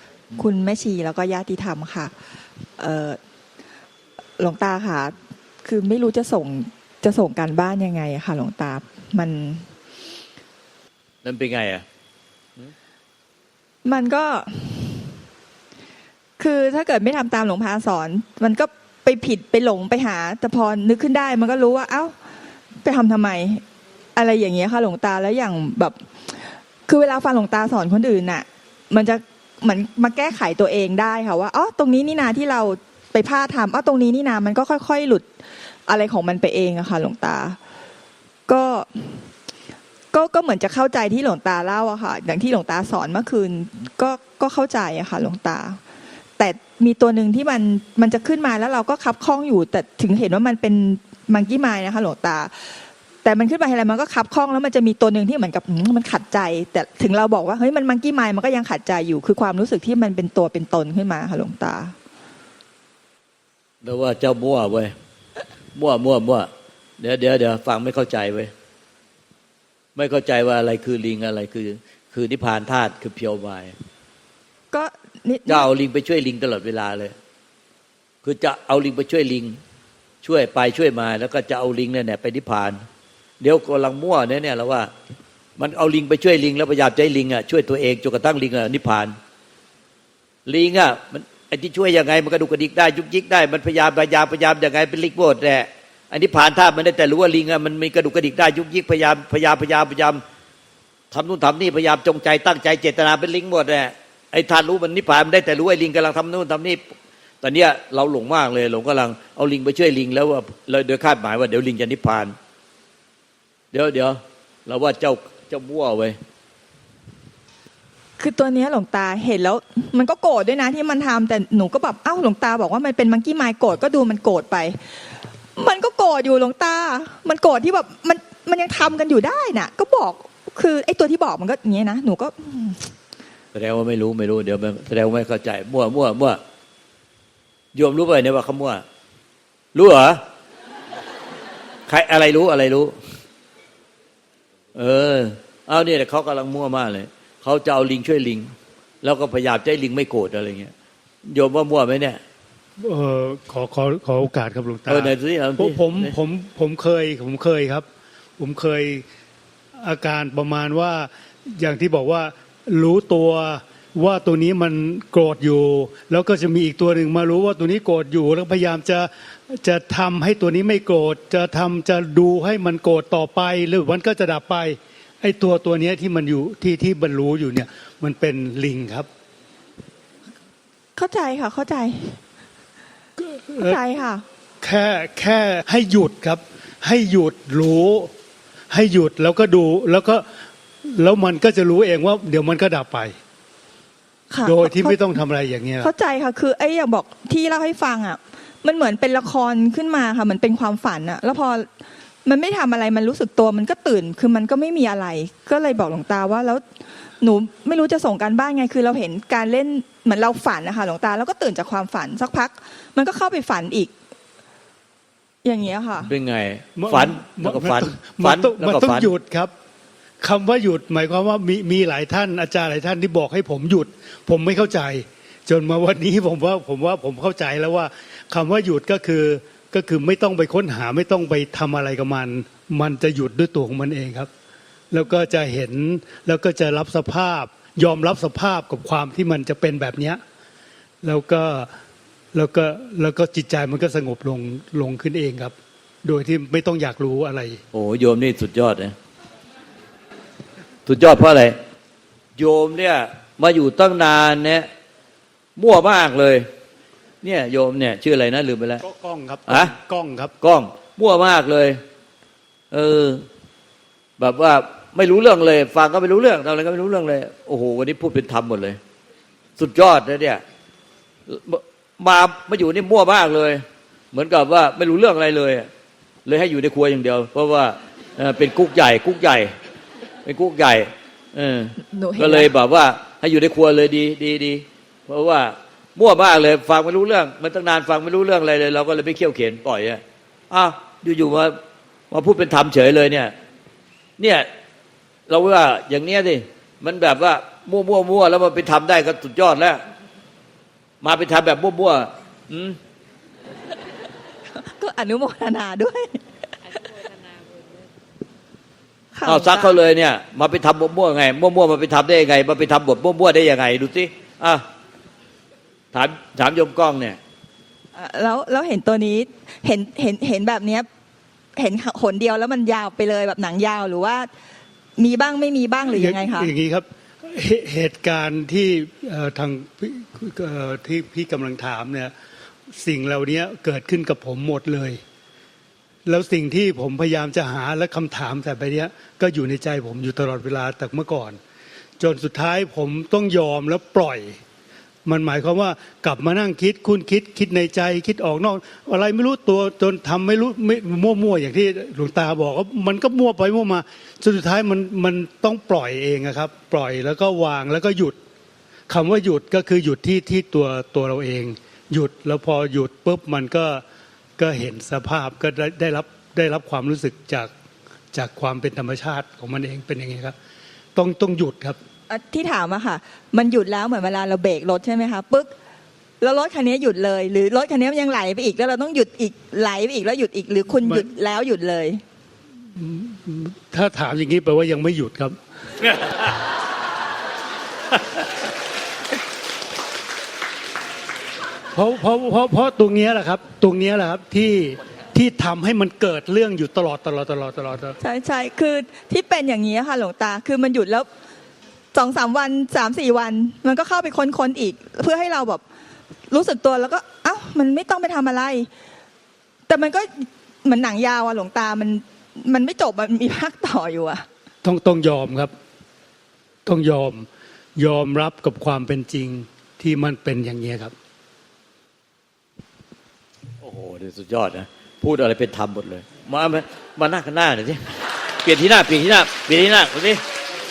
คุณแม่ชีแล้วก็ญาติธรรมค่ะ เออหลวงตาค่ะ คือไม่รู้จะส่งจะส่งการบ้านยังไงค่ะ หลวงตา มัน นั่นเป็นไงอะ มันก็ คือถ้าเกิดไม่ทำตามหลวงพาสอน มันก็ไปผิดไปหลงไปหา แต่พอนึกขึ้นได้ มันก็รู้ว่า เอ้า ไปทำทำไม อะไรอย่างเงี้ยค่ะหลวงตาแล้วอย่างแบบ คือเวลาฟังหลวงตาสอนคนอื่นน่ะ มันจะเหมือนมาแก้ไขตัวเองได้ค่ะว่าอ๋อตรงนี้นี่นาที่เราไปพลาดทำอ๋อตรงนี้นี่นามันก็ค่อย ๆ หลุดอะไรของมันไปเองอะค่ะหลวงตา ก็ ก็ก็เหมือนจะเข้าใจที่หลวงตาเล่าอะค่ะ อย่างที่หลวงตาสอนเมื่อคืน ก็ก็เข้าใจอะค่ะหลวงตา แต่มีตัวหนึ่งที่มันมันจะขึ้นมาแล้วเราก็คับข้องอยู่ แต่ถึงเห็นว่ามันเป็นมังกี้ไม้นะคะหลวงตา แต่มันขึ้นมาอะไรมันก็คับข้องแล้วมันจะมีตัวหนึ่งที่เหมือนกับมมันขัดใจ แต่ถึงเราบอกว่าเฮ้ยมันมังกี้ไม้มันก็ยังขัดใจอยู่คือความรู้สึกที่มันเป็นตัวเป็นตนขึ้นมาค่ะหลวงตาแล้วว่าเจ้ามั่วเว้ยมั่วมั่วมั่วเดี๋ยวเดี๋ยวเดี๋ยวฟังไม่เข้าใจเว้ย ไม่เข้าใจว่าอะไรคือลิงอะไรคือ คือนิพพานธาตุคือเพียวบาย ก็นิดจะเอาลิงไปช่วยลิงตลอดเวลาเลย คือจะเอาลิงไปช่วยลิง ช่วยไปช่วยมา แล้วก็จะเอาลิงเนี่ยเนี่ยไปนิพพาน เดี๋ยวกำลังมั่วเนี่ยเนี่ยแล้วว่า มันเอาลิงไปช่วยลิง แล้วพยายามจะให้ลิงอะช่วยตัวเองจนกระทั่งลิงอะนิพพาน ลิงอะมันไอ้ที่ช่วยยังไงมันกระดุกกระดิกได้ยุกยิกได้มันพยายามพยายามพยายามยังไงเป็นลิงโบดแหละ อันนี้ผ่านท่ามันได้แต่รู้ว่าลิงอะมันมีกระดุกกระดิกได้ยุกยิกพยายามพยายามพยายามพยายามทำนู่นทำนี่พยายามจงใจตั้งใจเจตนาเป็นลิงหมดแหละไอ้ท่านรู้มันนิพพานมันได้แต่รู้ไอ้ลิงกำลังทำนู่นทำนี่ตอนเนี้ยเราหลงมากเลยหลงกำลังเอาลิงไปช่วยลิงแล้วว่าเลยโดยคาดหมายว่าเดี๋ยวลิงจะนิพพาน เดี๋ยวเดี๋ยวเราว่าเจ้าเจ้ามั่วเว้คือตัวเนี้ยหลวงตาเห็นแล้ว มันก็โกรธด้วยนะที่มันทำแต่หนูก็แบบเอ้าหลวงตาบอกว่ามันเป็นมังกี้ไม้โกรธก็ดูมันโกรธไป มันก็โกรธอยู่หลวงตา มันโกรธที่แบบมันมันยังทำกันอยู่ได้น่ะ ก็บอกคือไอ้ตัวที่บอกมันก็อย่างเงี้ยนะหนูก็แสดงว่าไม่รู้ไม่รู้เดี๋ยวแสดงว่าไม่เข้าใจ มั่วมั่วมั่วโยมรู้ป่ะเนี่ยว่าเขามั่วรู้เหรอใครอะไรรู้อะไรรู้ เออ เอาเนี่ยเขากำลังมั่วมากเลยเขาจะเอาลิงช่วยลิง แล้วก็พยายามจะให้ลิงไม่โกรธอะไรเงี้ยโยมว่ามั่วไหมเนี่ย เออขอขอขอโอกาสครับหลวงตาเออไหนสิเอาสิผมผมผมผมเคยผมเคยครับ ผมเคยอาการประมาณว่าอย่างที่บอกว่ารู้ตัวว่าตัวนี้มันโกรธอยู่ แล้วก็จะมีอีกตัวหนึ่งมารู้ว่าตัวนี้โกรธอยู่ แล้วพยายามจะจะทำให้ตัวนี้ไม่โกรธจะทำจะดูให้มันโกรธต่อไป หรือมันก็จะดับไป ไอ้ตัวตัวเนี้ยที่มันอยู่ที่ที่บรรลุอยู่เนี่ย มันเป็นลิงครับ เข้าใจค่ะเข้าใจ เข้าใจค่ะ แค่แค่ให้หยุดครับ ให้หยุดรู้ ให้หยุดแล้วก็ดูแล้วก็แล้วมันก็จะรู้เองว่า เดี๋ยวมันก็ดับไปค่ะโดยที่ไม่ต้องทำอะไรอย่างเงี้ยเข้าใจค่ะ คือไอ้อย่างบอกที่เล่าให้ฟังอะ มันเหมือนเป็นละครขึ้นมาค่ะเหมือนเป็นความฝันอะ แล้วพอมันไม่ทำอะไรมันรู้สึกตัวมันก็ตื่น คือมันก็ไม่มีอะไร ก็เลยบอกหลวงตาว่าแล้วหนูไม่รู้จะส่งการบ้านไง คือเราเห็นการเล่น เหมือนเราฝันนะคะหลวงตาแล้วก็ตื่นจากความฝันสักพัก มันก็เข้าไปฝันอีก อย่างเงี้ยค่ะ เป็นไงมันฝันแล้วก็ฝันมัฝันนต้องแล้วมันก็ต้องฝันหยุดครับคำว่าหยุดหมายความว่ามีมีหลายท่านอาจารย์หลายท่านที่บอกให้ผมหยุด ผมไม่เข้าใจ จนมาวันนี้ผมว่าผมว่าผมเข้าใจแล้วว่าคำว่าหยุดก็คือก็คือไม่ต้องไปค้นหาไม่ต้องไปทำอะไรกับมัน มันจะหยุดด้วยตัวของมันเองครับ แล้วก็จะเห็นแล้วก็จะรับสภาพ ยอมรับสภาพกับความที่มันจะเป็นแบบเนี้ยแล้วก็แล้วก็แล้วก็จิตใจมันก็สงบลงลงขึ้นเองครับ โดยที่ไม่ต้องอยากรู้อะไร โอ้โยมนี่สุดยอดนะสุดยอดเพราะอะไร โยมเนี่ยมาอยู่ตั้งนานเนี่ยมั่วมากเลย เนี่ยโยมเนี่ย ชื่ออะไรนะลืมไปแล้วก็กล้องครับอะกล้องครับกล้อง มั่วมากเลย เออ แบบว่า ไม่รู้เรื่องเลย ฟังก็ไม่รู้เรื่องทำอะไรก็ไม่รู้เรื่องเลย โอ้โหวันนี้พูดเป็นธรรมหมดเลย สุดยอดนะเนี่ย มามาอยู่นี่มั่วมากเลย เหมือนกับว่าไม่รู้เรื่องอะไรเลย เลยให้อยู่ในครัวอย่างเดียว เพราะว่าเอ่อเป็นกุ๊กใหญ่ กุ๊กใหญ่เป็นกุ๊กใหญ่เออหนูเห็นก็เลยแบบว่า ให้อยู่ในครัวเลยดีดีดีเพราะว่ามั่วมากเลย ฟังไม่รู้เรื่อง มันตั้งนานฟังไม่รู้เรื่องอะไรเลย เราก็เลยไม่เขี่ยวเข็นปล่อยอะอ้าวอยู่ๆมามาพูดเป็นธรรมเฉยเลยเนี่ย เนี่ย เราว่าอย่างเนี้ยสิมันแบบว่ามั่วมั่วมั่วแล้วมันไปทำได้ก็สุดยอดแล้ว มาไปทำแบบมั่วมั่วอืมก็อนุโมทนาด้วยค่ะเอาซักเขาเลยเนี่ย มาไปทำมั่วมั่วไงมั่วมั่วมาไปทำได้ยังไง มาไปทำบทมั่วมั่วได้ยังไง ดูสิอะถามถามโยมกล้องเนี่ยอะแล้วแล้วเห็นตัวนี้เห็นเห็นเห็นแบบเนี้ย เห็นหนเดียวแล้วมันยาวไปเลยแบบหนังยาวหรือว่า มีบ้างไม่มีบ้างหรือยังไงคะอย่างนี้ครับเหตุการณ์ที่ทางที่พี่กำลังถามเนี่ยสิ่งเหล่านี้เกิดขึ้นกับผมหมดเลย แล้วสิ่งที่ผมพยายามจะหาและคำถามแต่ไปเนี้ยก็อยู่ในใจผมอยู่ตลอดเวลาแต่เมื่อก่อน จนสุดท้ายผมต้องยอมแล้วปล่อย มันหมายความว่ากลับมานั่งคิดคุณคิดคิดในใจคิดออกนอก อะไรไม่รู้ตัวจนทำไม่รู้ไม่มั่วๆอย่างที่หลวงตาบอกว่ามันก็มั่วไปมั่วมาสุดท้ายมันมันต้องปล่อยเองอะครับ ปล่อยแล้วก็วางแล้วก็หยุดคำว่าหยุดก็คือหยุดที่ที่ตัวตัวเราเอง หยุดแล้วพอหยุดปุ๊บมันก็ก็เห็นสภาพก็ได้ได้รับได้รับความรู้สึกจากจากความเป็นธรรมชาติของมันเองเป็นอย่างไงครับ ต้องต้องหยุดครับ อะที่ถามอะค่ะ มันหยุดแล้วเหมือนเวลาเราเบรกรถใช่ไหมคะปึ๊กแล้วรถคันนี้หยุดเลย หรือรถคันนี้มันยังไหลไปอีกแล้วเราต้องหยุดอีกไหลไปอีกแล้วหยุดอีก หรือคุณมันหยุดแล้วหยุดเลย ถ้าถามอย่างนี้แปลว่ายังไม่หยุดครับ เพราะเพราะเพราะเพราะตรงเนี้ยแหละครับ ตรงเนี้ยแหละครับที่ที่ทำให้มันเกิดเรื่องอยู่ตลอดตลอดตลอดตลอดตลอด ใช่ใช่คือที่เป็นอย่างนี้ค่ะหลวงตา คือมันหยุดแล้ว สองสามวันสามสี่วัน มันก็เข้าไปค้นๆอีก เพื่อให้เราแบบรู้สึกตัวแล้วก็เอ้ามันไม่ต้องไปทำอะไร แต่มันก็เหมือนหนังยาวอะหลวงตามันมันไม่จบมันมีภาคต่ออยู่อะต้องต้องยอมครับ ต้องยอม ยอมรับกับความเป็นจริงที่มันเป็นอย่างนี้ยครับ โอ้โหนี่สุดยอดนะพูดอะไรเป็นธรรมหมดเลย มามามานั่งข้างหน้าหน่อยสิเปลี่ยนที่หน้าเปลี่ยนที่หน้าเปลี่ยนที่หน้าดูสิ